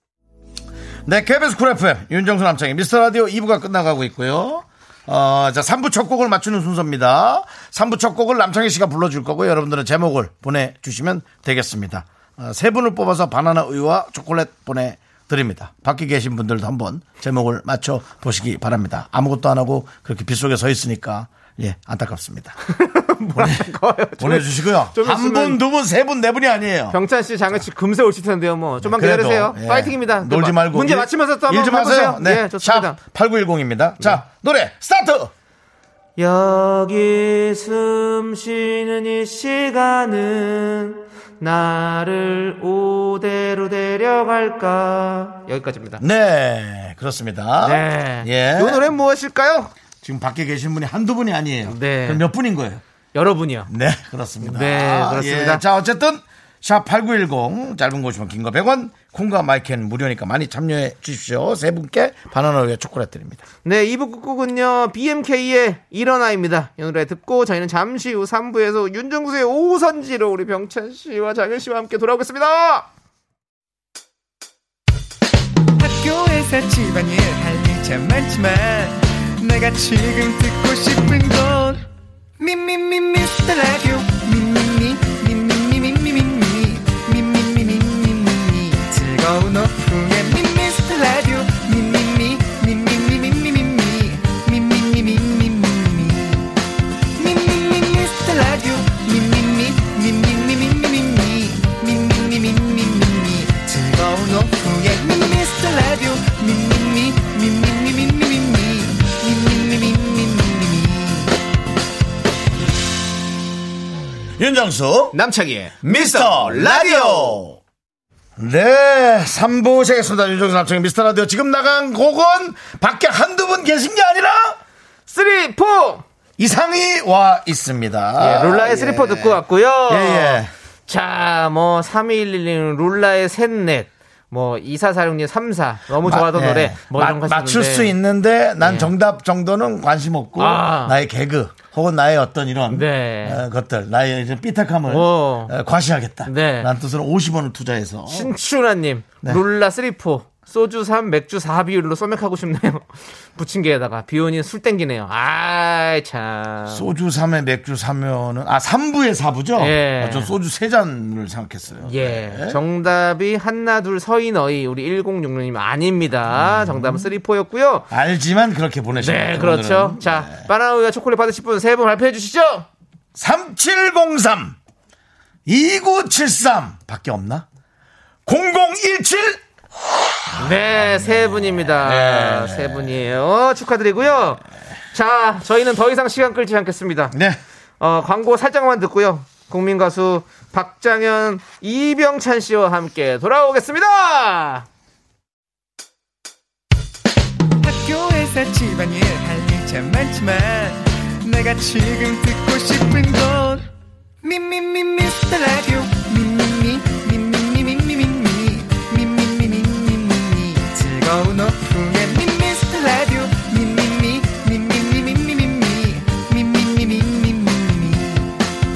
네, KBS 쿨 FM 윤정수 남창의 미스터 라디오 2부가 끝나가고 있고요. 어, 자, 3부 첫 곡을 맞추는 순서입니다. 3부 첫 곡을 남창희 씨가 불러줄 거고요. 여러분들은 제목을 보내주시면 되겠습니다. 어, 세 분을 뽑아서 바나나 우유와 초콜릿 보내드립니다. 밖에 계신 분들도 한번 제목을 맞춰보시기 바랍니다. 아무것도 안 하고 그렇게 빗속에 서 있으니까, 예, 안타깝습니다. 네. 보내, 주시고요 좀 한 있으면- 분, 두 분, 세 분, 네 분이 아니에요. 병찬 씨, 장은 씨 금세 오실 텐데요. 뭐 좀만 그래도, 기다리세요. 예. 파이팅입니다. 좀 놀지 마- 말고 문제 일- 맞히면서 또 한번 일좀 하세요. 해보세요. 네, 예, 좋습니다. 네. 샵 8910입니다. 자, 노래 스타트. 여기 숨 쉬는 이 시간은 나를 오대로 데려갈까 여기까지입니다. 네, 그렇습니다. 네. 예. 이 노래 무엇일까요? 지금 밖에 계신 분이 한두 분이 아니에요. 네. 그럼 몇 분인 거예요? 여러분이요. 네, 그렇습니다. 네, 그렇습니다. 예, 자, 어쨌든 샵 8910 짧은 곳이면 긴거 100원, 콩과 마이크는 무료니까 많이 참여해 주십시오. 세 분께 바나나 우유 초콜릿 드립니다. 네, 2부 끝곡은요, BMK의 일어나입니다. 이 노래 듣고 저희는 잠시 후 3부에서 윤정수의 오선지로 우리 병찬 씨와 장현 씨와 함께 돌아오겠습니다. 학교에서 집안일 할 일 참 많지만 내가 지금 듣고 싶은 건 미미미 미스터 라디오 미미미 미미미 미미미 미미미 미미미 미미미 즐거운 오후에 미스터 라디오 미미미 미미미 미미미 미미미 미미미 미미미 윤정수 남창희의 미스터 라디오. 네, 3부 시작했습니다. 윤정수 남창의 미스터 라디오. 지금 나간 곡은 밖에 한두 분 계신 게 아니라 3, 4! 이상이 와 있습니다. 예, 룰라의 예. 스 3포 듣고 왔고요. 예, 예. 자, 뭐, 3211님, 룰라의 셋넷. 뭐, 2446님, 34. 너무 좋아하던 마- 노래. 예. 뭐, 마- 이런 거 맞출 했었는데. 수 있는데 난 예. 정답 정도는 관심 없고 아. 나의 개그 혹은 나의 어떤 이런 네. 어, 것들 나의 이제 삐딱함을 오. 어, 과시하겠다. 네. 난 뜻으로 50원을 투자해서 신춘하님, 네. 룰라 3포. 소주 3, 맥주 4 비율로 소맥하고 싶네요. 부침개에다가 비 오니 술 땡기네요. 아이, 참. 소주 3에 맥주 3면은 아 3부에 4부죠? 예. 아, 저 소주 3잔을 생각했어요. 예. 네. 정답이 하나, 둘, 서인, 어이. 우리 1066님 아닙니다. 정답은 3포였고요. 알지만 그렇게 보내셨죠. 음. 네, 그렇죠. 자, 바나우유와 초콜릿 받으실 분 세 분 발표해 주시죠. 3703 2973 밖에 없나? 0017 네, 세 분입니다. 네. 세 분이에요. 축하드리고요. 자, 저희는 더 이상 시간 끌지 않겠습니다. 네. 어, 광고 살짝만 듣고요. 국민 가수 박장현, 이병찬 씨와 함께 돌아오겠습니다. 학교에서 집안일 할 일 참 많지만 내가 지금 듣고 싶은 건 미미미 미스터 라디오 미미미 미미미미미미 미미미미미미 즐거운 오후에 미스터 라디오 미미미 미미미미미미 미미미미미미